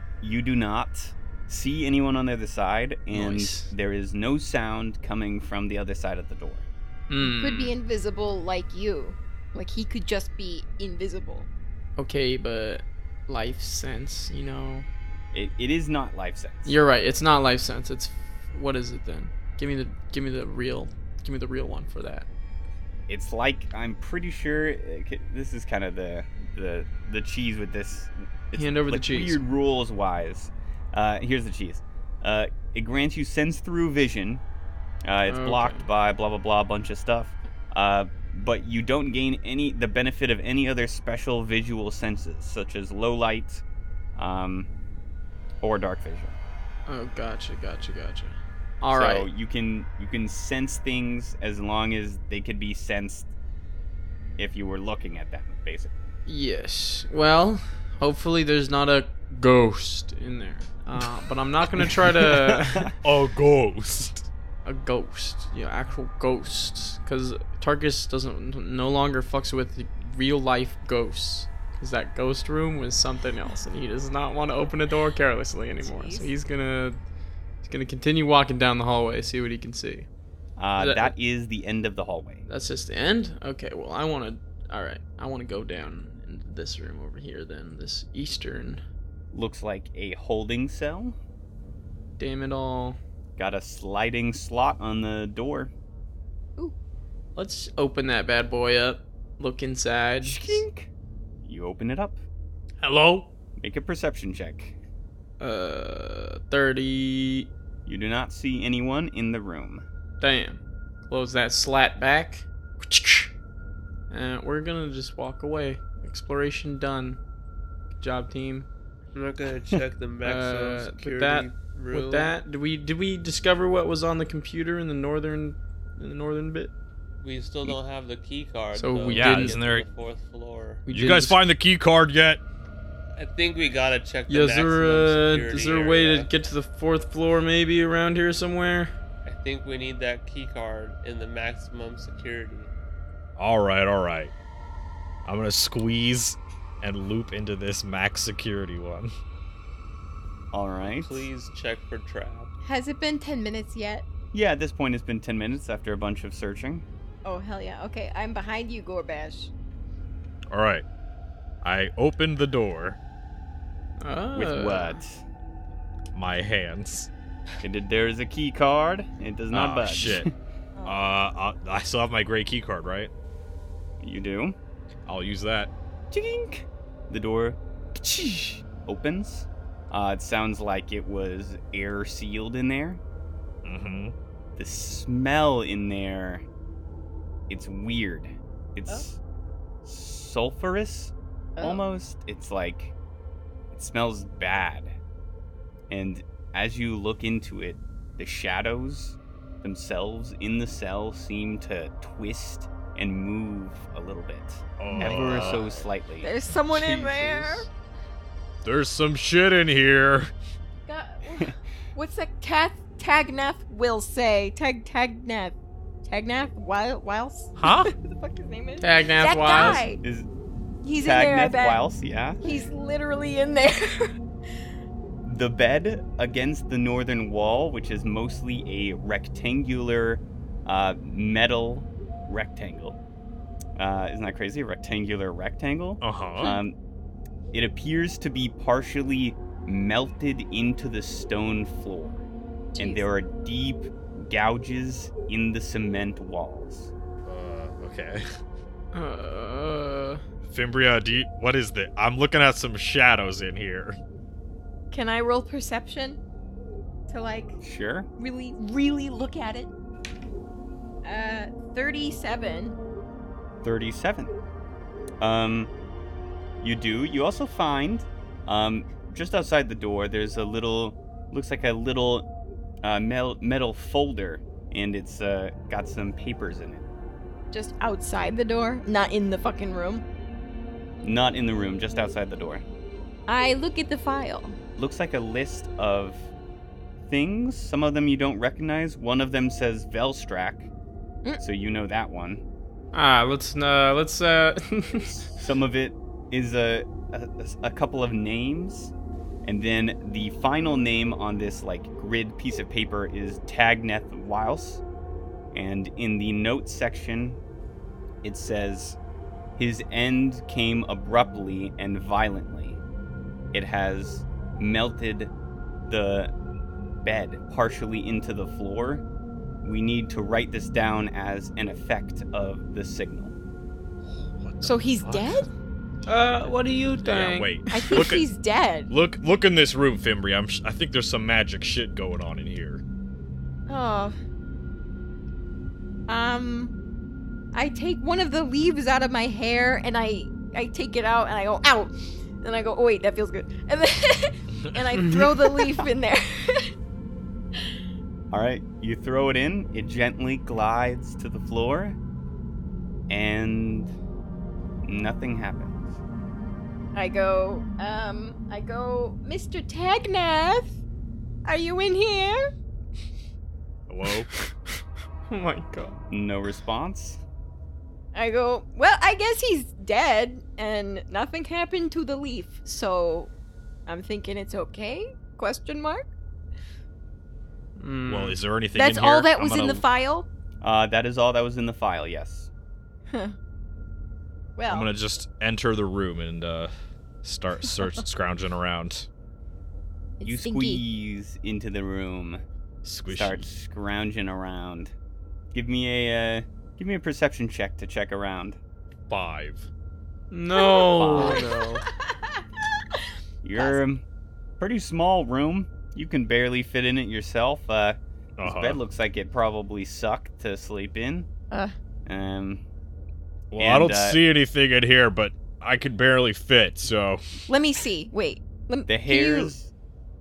you do not see anyone on the other side, and Nice. there is no sound coming from the other side of the door. Hmm. Could be invisible like you. Like he could just be invisible. okay, but life sense. You know. It, it is not life sense. You're right. It's not life sense. It's what is it then? Give me the give me the real give me the real one for that. it's like I'm pretty sure it c- this is kind of the the the cheese with this. It's Hand over the like cheese. Weird rules wise. Uh, here's the cheese. Uh, it grants you sense through vision. Uh, it's Okay. blocked by blah blah blah bunch of stuff. Uh, but you don't gain any the benefit of any other special visual senses such as low light, um, or dark vision. Oh, gotcha, gotcha, gotcha. All so right. you can you can sense things as long as they could be sensed if you were looking at them, basically. Yes. Well, hopefully there's not a ghost in there. Uh, but I'm not gonna try to A ghost. a ghost, yeah, actual ghosts, because Tarkus doesn't no longer fucks with real life ghosts. Because that ghost room was something else, and he does not want to open a door carelessly anymore. So Jeez. he's gonna he's gonna continue walking down the hallway, see what he can see. Uh, Is that- that is the end of the hallway. That's just the end. Okay. Well, I want to. All right. I want to go down into this room over here. Then this eastern. Looks like a holding cell. Damn it all. Got a sliding slot on the door. Let's open that bad boy up. Look inside. You open it up. Hello? Make a perception check. Uh, thirty. You do not see anyone in the room. Damn. Close that slat back. And we're gonna just walk away. Exploration done. Good job, team. I'm not gonna check the maximum Uh, with security that- room. With that, did we did we discover what was on the computer in the northern in the northern bit? we still don't have the key card. So though, we to Yeah, get isn't to there- the fourth floor? We you did guys dis- find the key card yet? I think we gotta check the Yeah, is there, uh, maximum is security there a way area. to get to the fourth floor maybe around here somewhere? I think we need that key card in the maximum security. All right, all right. I'm gonna squeeze and loop into this max security one. All right. Please check for trap. Oh, Has it been 10 minutes yet? Yeah, at this point it's been 10 minutes after a bunch of searching. Oh, hell yeah. Okay, I'm behind you, Gorbash. All right. I open the door. With Ah. what? My hands. And There is a key card. It does not Oh, Ah, budge. shit. Uh, I, I still have my gray key card, right? you do. I'll use that. Chink. The door opens. Uh, it sounds like it was air sealed in there. Mm-hmm. The smell in there, it's weird. It's sulfurous Oh. almost. It's like it smells bad. And as you look into it, the shadows themselves in the cell seem to twist and move a little bit, Oh, ever uh, so slightly. There's someone in there. Jesus. There's some shit in here. God, what's that cat Tagnef will say? Tag Tagnef. Tagnef? Wi- Wiles? Huh? What the fuck his name is? Tag Nath that Wiles. guy. Is He's in there, I Tagneth bet. Wiles, yeah. He's literally in there. The bed against the northern wall, which is mostly a rectangular uh, metal rectangle. Uh, isn't that crazy? A rectangular rectangle? Uh huh. Um, it appears to be partially melted into the stone floor, and there are deep gouges in the cement walls. Uh, okay. Uh, Fimbria, do you, what is this? I'm looking at some shadows in here. Can I roll perception? To like Sure. really, really look at it? Uh, 37. 37. Um, you do. You also find, um, just outside the door, there's a little, looks like a little uh, mel- metal folder, and it's uh, got some papers in it. Just outside the door, not in the fucking room. Not in the room, just outside the door. I look at the file. Looks like a list of things. Some of them you don't recognize. One of them says Velstrak, Mm. so you know that one. ah, let's uh, let's uh, Some of it is a, a a couple of names, and then the final name on this like grid piece of paper is Tagneth Wiles, and in the notes section, it says, "His end came abruptly and violently. It has melted the bed partially into the floor. We need to write this down as an effect of the signal." So he's dead? uh, what do you think? Yeah, wait. I think Look at- he's dead. Look, look in this room, Fimbria. I'm sh- I think there's some magic shit going on in here. Oh. Um I take one of the leaves out of my hair and I I take it out and I go, ow! Then I go, oh wait, that feels good. And then and I throw the leaf in there. All right, you throw it in, it gently glides to the floor, and nothing happens. I go, um, I go, Mr. Tagnath, are you in here? Hello? Oh my god. No response. I go, well, I guess he's dead, and nothing happened to the leaf, so I'm thinking it's okay? Question mark. Mm. Hmm. Well, is there anything? That's in here? all that I'm was in gonna- the file. Uh, that is all that was in the file. Yes. Well, I'm gonna just enter the room and uh, start search, scrounging around. it's you stinky. squeeze into the room. Squishy. Start scrounging around. Give me a uh, give me a perception check to check around. Five. No. Five. You're um, pretty small room. You can barely fit in it yourself. Uh, This Uh-huh. bed looks like it probably sucked to sleep in. Uh. Um, Well, I And, don't uh, see anything in here, but I could barely fit. So Let me see. Wait. Lem- can the you- hairs